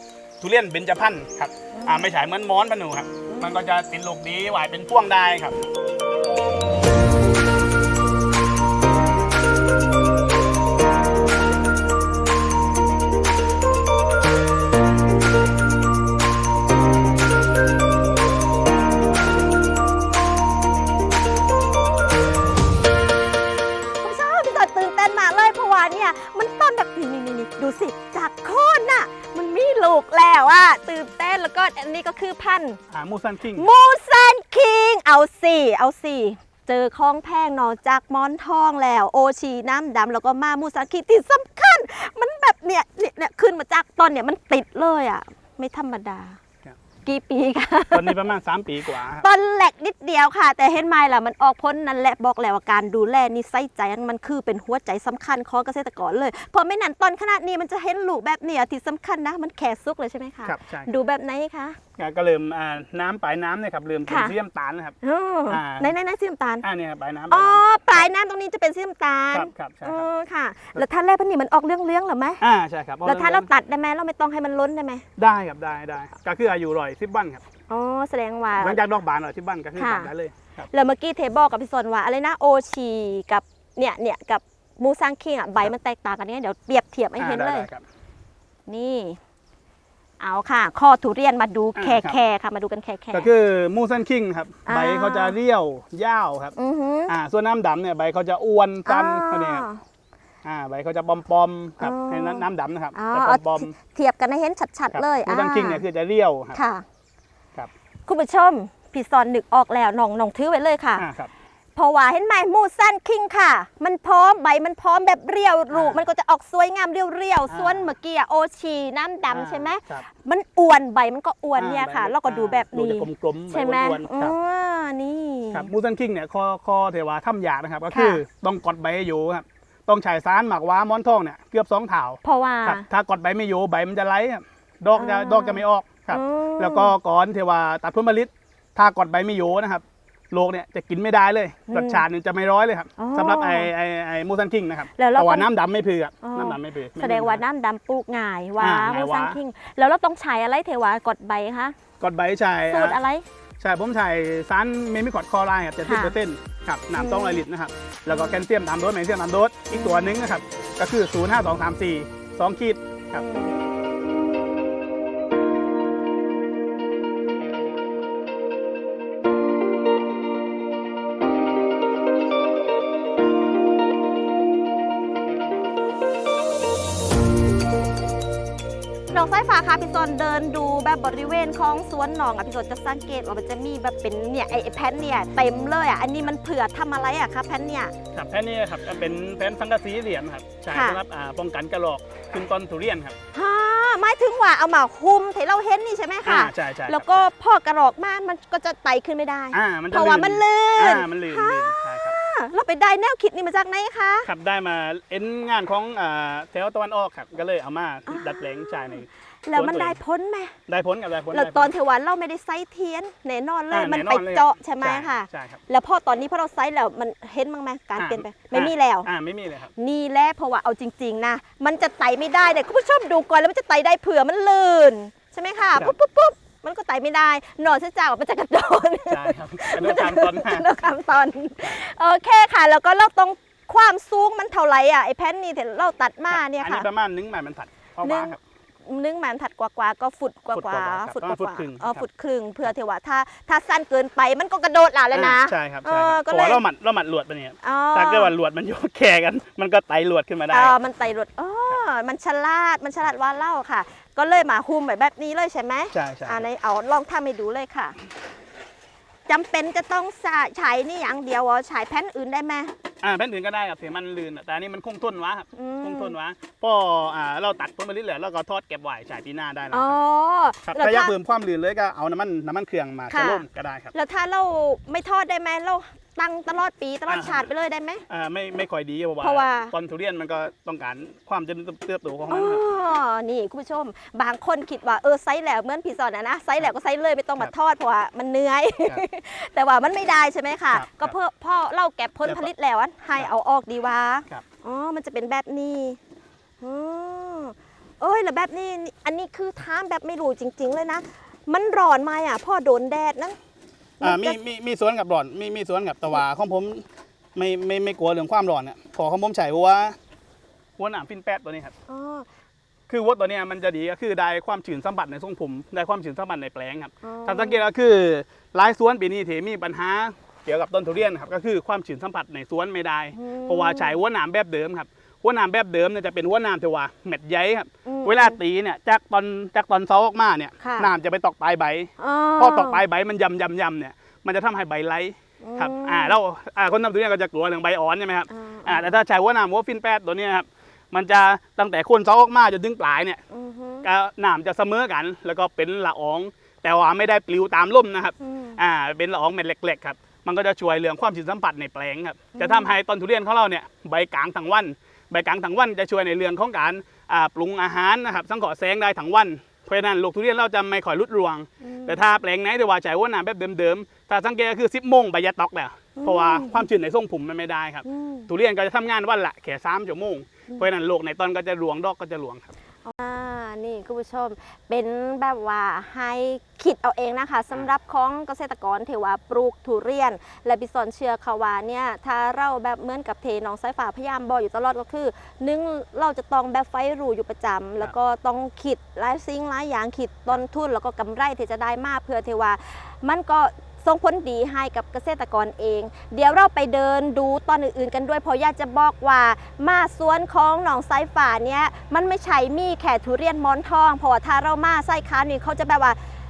ทุเรียนเบญจพรรณครับอ่าไม่ใช่เหมือนม้อนพะหนูครับ มันก็จะติดโลกดีหวายเป็นพ่วงได้ครับ พันธุ์อ่ามูซันคิงมูซันคิง เอาสิเอาสิเจอของแพงนอกจากมอนทองแล้ว โอชีน้ำดำแล้วก็มามูซันคิงที่สำคัญ มันแบบเนี่ยเนี่ยเนี่ยขึ้นมาจากต้นเนี่ยมันติดเลยอะ ไม่ธรรมดาครับกี่ปีคะตอนนี้ประมาณ 3 ปีกว่าครับต้นแหลกนิดเดียวค่ะ แต่เห็นไหมล่ะมันออกพ้นนั่นแหละบอกแล้วว่าการดูแลนี่ใส่ใจมันคือเป็นหัวใจสำคัญของเกษตรกรเลยเพราะไม่นั้นต้นขนาดนี้มันจะเห็นลูกแบบเนี้ยที่สำคัญนะ มันแค่ซุกเลยใช่ไหมคะครับใช่ดูแบบไหนคะ ก็เริ่มอ่าน้ำปลายน้ำเนี่ยครับเริ่มเป็นค่ะ สีน้ำตาลนะครับอ๋ออ่าในในในสีน้ำตาลอ่าเนี่ยปลายน้ำอ๋อปลายน้ำตรงนี้จะเป็นสีน้ำตาลครับครับใช่เอครับอค่ะ แล้วท่านแรกพันนี่มันออกเรื่องเรื่องๆเหรอไหมอ่าใช่ครับแล้วถ้าเราตัดได้ไหมเราไม่ต้องให้มันล้นได้ไหมได้ครับได้ได้ก็คืออายุร้อยสิบวันครับอ๋อแสดงว่า หลังจากดอกบานร้อยสิบวันก็คือค่ะ ตัดได้เลยครับ แล้วเมื่อกี้เทบอกกับพี่สนว่าอะไรนะโอชีกับเนี่ยเนี่ยกับมูซังคิงอะใบมันแตกต่างกันยังไงเดี๋ยวเปรียบเทียบให้เห็นอ่าเลได้ยได้ครับ นี่ เอาค่ะ ข้อทุเรียนมาดูอ่าแค่ครับ แค่ค่ะ มาดูกันแค่แค่ ก็คือมูซันคิงครับ อ่า ใบเขาจะเรียวยาวครับ อือหืออ่า ส่วนน้ำดำเนี่ยใบเขาจะอ้วนตันอ่าเขาเนี่ยครับอ่าใบเขาจะปอมปอมๆครับอ๋อให้น้ำน้ำดำนะครับอ๋อ จะปเอาอมปอมเทียบกันให้เห็นชัดครับๆเลยมูซันคิงเนี่ยคือจะเรียวครับ ค่ะ ครับ คุณผู้ชมพี่สอนนึกออกแล้วน้องน้องถือไว้เลยค่ะ อ่าครับ เพราะว่าเห็นไหมมูซันคิงค่ะ มันพร้อมใบมันพร้อมแบบเรียวลูกอ่ามัมันก็จะออกสวยงามเรียวอ่าๆส่วนเมื่อกี้อะโอชีน้ำดำใช่ไหมครับ มันอ้วนใบมันก็อ้วนเนี่ยค่ะอ่าแล้วก็ดูแบบลูนี้ จะกลมๆใช่ไหมใบอ้วนๆอ๋ครับอนี่ ครับมูซันคิงเนี่ยคอคอเทวาถ้ำยากนะครับ ก็คือค่ะต้องกดใบให้อยู่ครับ ต้องใช้สารหมักว้าหมอนทองเนี่ยเกือบสองเท่าเพราะว่า ครับถ้ากดใบไม่อยู่ใบมันจะไหลครับดอกจะอ่าดอกจะไม่ออกครับ อืมแล้วก็ก่อนที่ว่าตัดผลผลิตถ้ากดใบไม่อยู่นะครับ โลกเนี่ยจะกินไม่ได้เลยอืมรสชาติเนี่ยจะไม่ร้อยเลยครับอ๋อสำหรับไอไอไอมูซันคิงนะครับแล้วเราแต่ว่าต้องน้ำดำไม่พือครับอ๋อ น้ำดำไม่พือแสดงว่าน้ำดำปลูกง่ายว่าอ่าง่ายมูซังว้าคิง แล้วเราต้องใช้อะไรเทวากดใบคะกดใบใช่สูตรอะไร ใช่ผมใช้สารเมมิคอดคอไลน์ครับจะที่เปอร์เซ็นต์ครับอืมน้ำต้องร้อยลิตรนะครับแล้วก็แคลเซียมตามโดสแมกนีเซียมตามโดสอีกตัวหนึงนะครับก็คือ 0 5 2 3 4 2ขีดครับน้อง สายฟ้าค่ะพี่ซอนเดินดูแบบบริเวณของสวนหนองอะพี่ซอนจะสังเกตว่ามันจะมีแบบเป็นเนี่ยไอ้ไอ้แผ่นเนี่ยเต็มเลยอะอันนี้มันเผื่อทำอะไรอะคะแผ่นเนี่ยครับแผ่นนี้ครับจะเป็นแผ่นสังกะสีเหลี่ยมครับใช่ค่ะสำหรับอ่าป้องกันกระรอกขึ้นต้นทุเรียนครับฮ่าหมายถึงว่าเอามาหุ้มที่เราเห็นนี่ใช่ไหมอ่าคะใช่ใช่ครับแล้วก็พ่อกระรอกมากมันก็จะไต่ขึ้นไม่ได้อ่ามันจะเพราะว่ามันลื่นอ่ามันลื่น เราไปได้แนวคิดนี่มาจากไหนคะ ครับได้มาเอ็นงานของอ่าแถวตะวันออกครับก็เลยเอามาอ่า ดัดแปลงใช่ในแล้วมันได้พ้นไหมได้ผลกับได้ผลแล้วได้ผลตอนเทวันเราไม่ได้ไซส์เทียนแน่นอนเลยอ่ามันแน่นไปอนเลยเจาะใช่ไหมค่ะ ใช่ครับ แล้วพอตอนนี้พอเราไซส์แล้วมันเห็นบ้างไหมการอ่า เปลี่ยนไปลงอ่าไม่มีแล้ว อ่าไม่มีเลยครับ นี่แหละเพราะว่าเอาจริง ๆ นะ มันจะไต่ไม่ได้เนี่ยคุณผู้ชมดูก่อนแล้วมันจะไต่ได้เผื่อมันลื่น ใช่ไหมคะ ครับ ปุ๊บปุ๊บปุ๊บ มันก็ไต่ไม่ได้หนอนเสียจากมันจะกระโดดใช่ครับอันนี้ตามตอนมาแล้วคำตอนโอเคค่ะ แล้วก็เราต้องความสูงมันเท่าไหร่อะไอ้แผ่นนี้ที่เราตัดมาเนี่ยอันค่ะ นี้ประมาณหนึ่งหมายมันถัดเพราะหนึ่ว่างครับ นึ่งมันถัดกว่าๆก็ฟุตกฟุตกว่าว่าๆๆฟุตครับกประมาณฟุตว่าครึ่งๆเออครับ ฟุตครึ่งเพื่อที่ว่าถ้าถ้าสั้นเกินไปมันก็กระโดดหล่ะแล้วนะ อ่าใช่ครับเอใช่อครับก็เพเลย ราะว่าเราหมัดเราหมัดหลวดไปเนี่ยอ๋อถ้าเกิดว่าหลวดมันอยู่แข่กัน มันก็ไตหลวดขึ้นมาได้ เออมันไต่รถอ๋อมันฉลาดมันฉลาดว่าเล่าค่ะ ก็เลยมาหุ้มแบบแบบนี้เลยใช่ไหมใช่ใช่อ่าในเอาลองทำให้ดูเลยค่ะจำเป็นจะต้องใช้นี่อย่างเดียวเหรอใช้แผ่นอื่นได้ไหมอ่าแผ่นอื่นก็ได้ครับเสียมันลื่นอะแต่อันนี้มันคงทนวะครับอืมคงทนวะพออ่าเราตัดผลผลิตแล้วเราก็ทอดเก็บไว้ฉายปีหน้าได้แล้วอ๋อครับแล้วถ้าอยากถ้าเพิ่มความลื่นเลยก็เอาน้ำมันน้ำมันเครื่องมาค่ะจะล่มก็ได้ครับแล้วถ้าเราไม่ทอดได้ไหมเรา ตั้งตลอดปีตลอดอ่าชาติไปเลยได้ไหมอ่าไม่ไม่ค่อยดีเพราะว่าเพราะว่าตอนทุเรียนมันก็ต้องการความเจริญเติบโตของอ๋มันครับอนี่คุณผู้ชม บางคนคิดว่าเออไซส์แล้วเหมือนผีสอนนะนะไซส์แล้วก็ไซส์เลยไม่ต้องมาครับทอดเพราะว่ามันเหนื่อยครับแต่ว่ามันไม่ได้ใช่ไหมคะครับก็เพื่อพ่อเล่าแก็บผลผลิตแล้วอะให้ครับเอาออกดีวะครับอ๋อมันจะเป็นแบบนี้อ๋อเอ้ยแล้วแบบนี้นี่อันนี้คือทามแบบไม่รู้จริง ๆ เลยนะ มันร้อนไหมอะพ่อโดนแดดนะ อ่ามีจะมีมีสวนกับร้อน มีมีสวนกับแตะวาของผมไม่ไม่ไม่กลัวเรื่องความร้อนเนี่ยพอของผมใช้เพราะว่าหัวหนามฟินแปดตัวนี้ครับอ๋อคือวัวตัวเนี้ยมันจะดีก็คือได้ความชื้นสัมผัสในทรงผมได้ความชื้นสัมผัสในแปลงครับอ๋อถ้าสังเกตก็คือหลายสวนปีนี้ที่มีปัญหาเกี่ยวกับต้นทุเรียนครับก็คือความชื้นสัมผัสในสวนไม่ได้อืมเพราะว่าใช้หัวหนามแบบเดิมครับ หัวหนามแบบเดิมเนี่ยจะเป็นหัวหนามที่ว่าเม็ดใยครับ อืม เวลาตีเนี่ยจากตอนจากตอนเซาออกมาเนี่ยค่ะ น้ำจะไปตกปลายใบอ๋อพอตกปลายใบมันยำยำยำเนี่ยมันจะทำให้ใบไหลครับอืมอ่าแล้วอ่าคนทำทุเรียนก็จะกลัวเรื่องใบอ่อนใช่ไหมครับ อ่าอ่าแต่ถ้าใช้หัวหนามหัวฟินแปดตัวเนี้ยครับมันจะตั้งแต่โคนเซาออกมาจนถึงปลายเนี่ยอือฮึก็น้ำจะเสมอกัน แล้วก็เป็นละออง แต่ว่าไม่ได้ปลิวตามลมนะครับอืม อ่าเป็นละอองเม็ดเล็กๆครับมันก็จะช่วยเรื่องความชื้นสัมผัสในแปลงครับจะทำให้ต้นทุเรียนของเราเนี่ยใบกลางทั้งวัน ใบกลางทั้งวันจะช่วยในเรื่องของการอ่าปรุงอาหารนะครับสังเคราะห์แสงได้ทั้งวันเพราะฉะนั้นลูกทุเรียนเราจะไม่ค่อยรุดรวง แต่ถ้าแปลงไหนแต่ว่าใช้หัวหน้ำแบบเดิมๆถ้าสังเกตก็คือ10โมงใบยะตอกแล้วเพราะว่าความชื้นในทรงผมมันไม่ได้ครับอืมทุเรียนก็จะทำงานวันละแค่สามชั่วโมงเพราะฉะนั้นโลกในต้นก็จะรวงดอกก็จะรวงครับ อ่านี่คุณผู้ชมเป็นแบบว่าให้คิดเอาเองนะคะสำหรับของเกษตรกรที่ว่าปลูกทุเรียน และบิสอนเชื่อเขาว่าเนี่ยถ้าเราแบบเหมือนกับเทน้องสายฟ้าพยายามบอกอยู่ตลอดก็คือหนึ่งเราจะต้องแบบไฟรูอยู่ประจำแล้วก็ต้องคิดหลายสิ่งหลายอย่างคิดต้นทุนแล้วก็กำไรที่จะได้มากเพื่อที่ว่ามันก็ ส่งผลดีให้กับเกษตรกรเอง เดี๋ยวเราไปเดินดูตอนอื่นๆกันด้วยเพราะอยากจะบอกว่ามาสวนของหนองไซฝาเนี่ยมันไม่ใช่มีแค่ทุเรียนมอนทองเพราะว่าถ้าเรามาไส้ค้านี่เขาจะแบบว่า